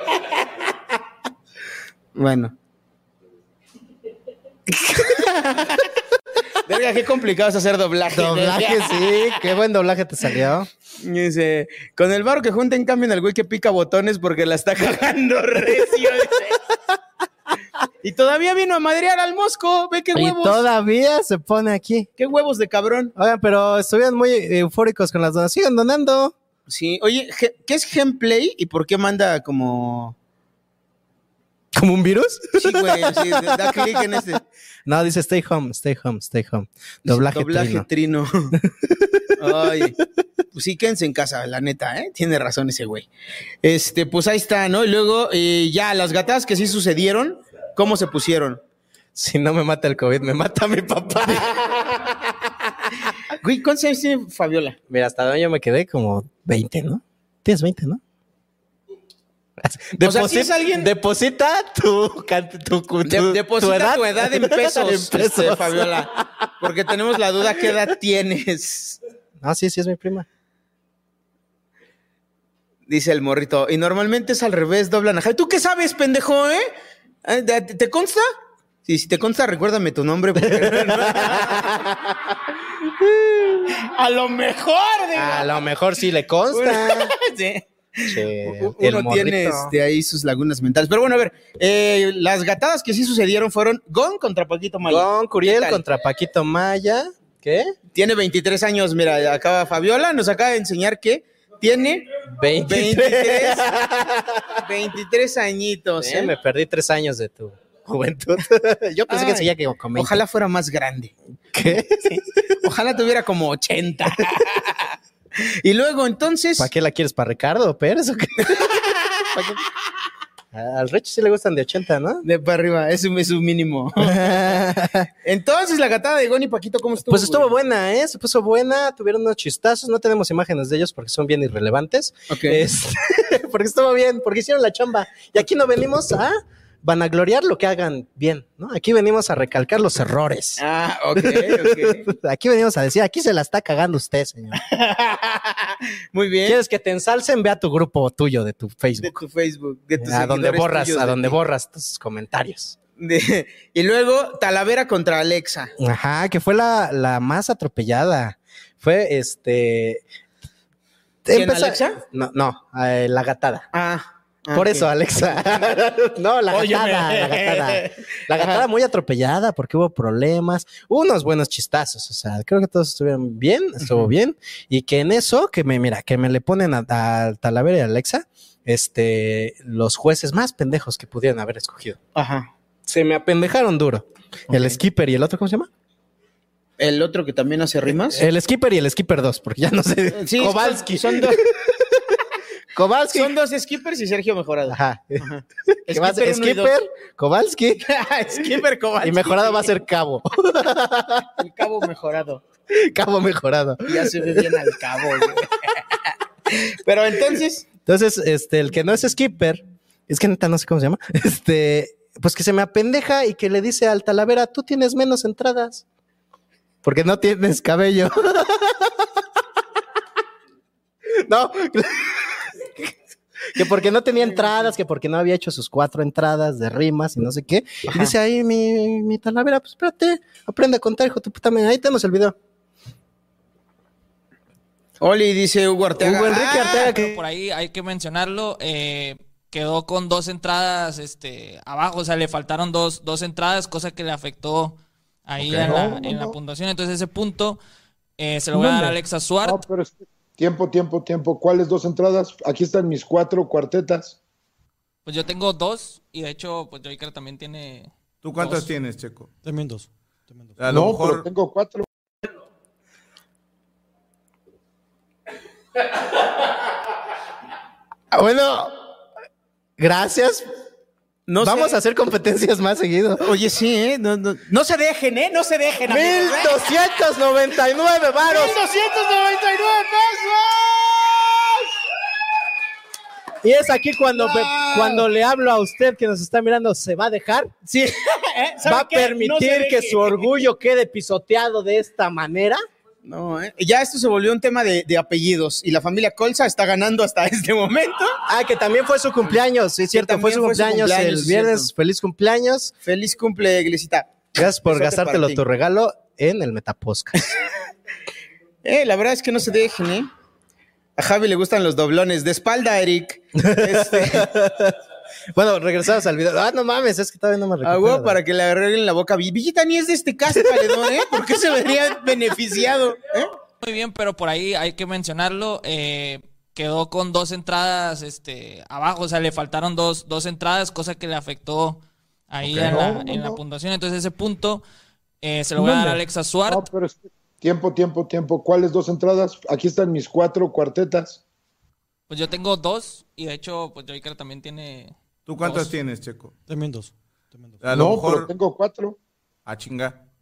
Bueno. Verga, qué complicado es hacer doblaje. Doblaje, verga. sí. Qué buen doblaje te salió. Dice, con el barro que junten cambien al güey que pica botones porque la está cagando recio. dice. y todavía vino a madrear al mosco, ve qué Y huevos. todavía se pone aquí. Qué huevos de cabrón. Oigan, pero estuvieron muy eufóricos con las donaciones. Sigan donando. Sí, oye, Ge- ¿qué es Genplay y por qué manda como... ¿Como un virus? Sí, güey, sí, da da clic en este. No, dice stay home, stay home, stay home. Doblaje, Doblaje trino. trino. Ay, pues sí, quédense en casa, la neta, ¿eh? Tiene razón ese güey. Este, pues ahí está, ¿no? Y luego, eh, ya, las gatadas que sí sucedieron, ¿cómo se pusieron? Si no me mata el COVID, me mata mi papá. Güey, ¿cuántos años tiene Fabiola? Mira, hasta donde yo me quedé como 20, ¿no? Tienes 20, ¿no? O sea, si es alguien- Deposita tu, can- tu, tu, De- deposita tu edad, tu en pesos, En pesos. este, Fabiola. Porque tenemos la duda qué edad tienes. Ah, sí, sí, es mi prima. Dice el morrito. Y normalmente es al revés, doblan a Jaime. ¿Tú qué sabes, pendejo, eh? ¿Eh? ¿Te- ¿Te consta? Sí, si te consta, recuérdame tu nombre. a lo mejor, A lo mejor sí le Ah, consta. Che, el Uno morrito. tiene este, ahí sus lagunas mentales. Pero bueno, a ver, eh, las gatadas que sí sucedieron fueron Gon contra Paquito Maya. Gon Curiel ¿Qué tal? contra Paquito Maya. ¿Qué? Tiene 23 años, mira, acaba Fabiola, nos acaba de enseñar que tiene 23. 23, 23 añitos. Eh, ¿eh? me perdí tres años de tu juventud. Yo pensé que Ay, seguía que con 20. Ojalá fuera más grande. Ojalá tuviera como 80. y luego entonces... ¿Para qué la quieres? ¿Para Ricardo Pérez o qué? ¿Para qué? Al Recho sí le gustan de 80, ¿no? De para arriba, es un, es un mínimo. Entonces, la gatada de Gon y Paquito, ¿cómo estuvo? Pues estuvo güey? buena, ¿eh? Se puso buena, tuvieron unos chistazos, no tenemos imágenes de ellos porque son bien irrelevantes. Ok. Este, porque estuvo bien, porque hicieron la chamba. Y aquí no venimos a vanagloriar lo que hagan bien, ¿no? Aquí venimos a recalcar los errores. Ah, ok, ok. Aquí venimos a decir, aquí se la está cagando usted, señor. Muy bien. ¿Quieres que te ensalcen? Ve a tu grupo tuyo de tu De Facebook. tu Facebook, de tus a donde seguidores borras, tuyos a de donde ti. borras tus comentarios. De- y luego, Talavera contra Alexa. Ajá, que fue la, la más atropellada. Fue este. ¿Quién, empezó- Alexa? No, no, eh, la gatada. Ah. ah, Por ok. eso, Alexa. no, la Óyeme. gatada, la gatada. La gatada muy atropellada porque hubo problemas, hubo unos buenos chistazos, o sea, creo que todos estuvieron bien, estuvo bien, y que en eso, que me, mira, que me le ponen a, a Talavera y Alexa, este, los jueces más pendejos que pudieran haber escogido. Ajá. Se me apendejaron duro. El skipper y el otro, ¿cómo se llama? El otro que también hace rimas. El skipper y el skipper 2, porque ya no sé. Eh, Sí, Kowalski. Son, son dos, Kowalski. son dos skippers y Sergio Mejorado. Ajá. ¿Qué más? Skipper uno y dos. Ah, Skipper, Kowalski. Skipper Kowalski. Y mejorado va a ser cabo. El cabo mejorado. Cabo mejorado. Ya se ve bien al cabo, güey. Pero entonces, Entonces, este, el que no es skipper, es que neta no sé cómo se llama, este, pues que se me apendeja y que le dice al Talavera, tú tienes menos entradas. Porque no tienes cabello. no. que porque no tenía entradas, que porque no había hecho sus cuatro entradas de rimas y no sé qué. Y dice ahí mi, mi Talavera, pues espérate, aprende a contar, hijo de tu puta madre. Ahí tenemos el video. Oli dice Hugo Arteaga. Hugo Enrique Ah, Arteaga, que Pero por ahí hay que mencionarlo. eh, quedó con dos entradas este, abajo, o sea, le faltaron dos, dos entradas, cosa que le afectó ahí Ok. en, la, No, no, en la no. puntuación. Entonces, ese punto eh, se lo voy a dar a ¿Dónde? Alexa Suárez. No, pero es que- Tiempo, tiempo, tiempo. ¿Cuáles dos entradas? Aquí están mis cuatro cuartetas. Pues yo tengo dos, y de hecho, pues Joyker también tiene. ¿Tú cuántas Dos. tienes, Checo? También dos. A lo no, mejor pero tengo cuatro. Ah, Bueno, gracias. Vamos a hacer competencias más seguido. Oye, sí, ¿eh? No, no, no se dejen, ¿eh? No se dejen. amigos, ¿eh? 1299 varos. 1299 pesos. Y es aquí cuando, me- cuando le hablo a usted que nos está mirando, ¿se va a dejar? Sí. ¿Eh? ¿sabe ¿Va a qué? No se permitir deje. que su orgullo quede pisoteado de esta manera? No, ¿eh? Ya esto se volvió un tema de, de apellidos y la familia Colza está ganando hasta este momento. Ah, que también fue su cumpleaños, sí, es cierto, fue su cumpleaños el viernes. Feliz cumpleaños. Feliz cumple, Iglesita. Gracias por Besote gastártelo para ti. tu regalo en el Metaposca. Eh, la verdad es que no se dejen, ¿eh? A Javi le gustan los doblones de espalda, Eric. Este, bueno, regresamos al video. Ah, no mames, es que todavía no me a recuerdo. huevo para que le arreglen la boca. Vi- Villita ni es de este caso, Valedor, ¿eh? ¿Por qué se vería beneficiado? ¿eh? Muy bien, pero por ahí hay que mencionarlo. eh, quedó con dos entradas este, abajo, o sea, le faltaron dos, dos entradas, cosa que le afectó ahí Ok. en, la, No, no, en la no. puntuación. Entonces ese punto eh, se lo voy a No, dar a no. Alexa Suárez. No, pero es que- tiempo, tiempo, tiempo. ¿Cuáles dos entradas? Aquí están mis cuatro cuartetas. Pues yo tengo dos y de hecho, pues Joyker también tiene... ¿Tú cuántas dos. tienes, Checo? También dos. A no, lo pero mejor. tengo cuatro. A chinga.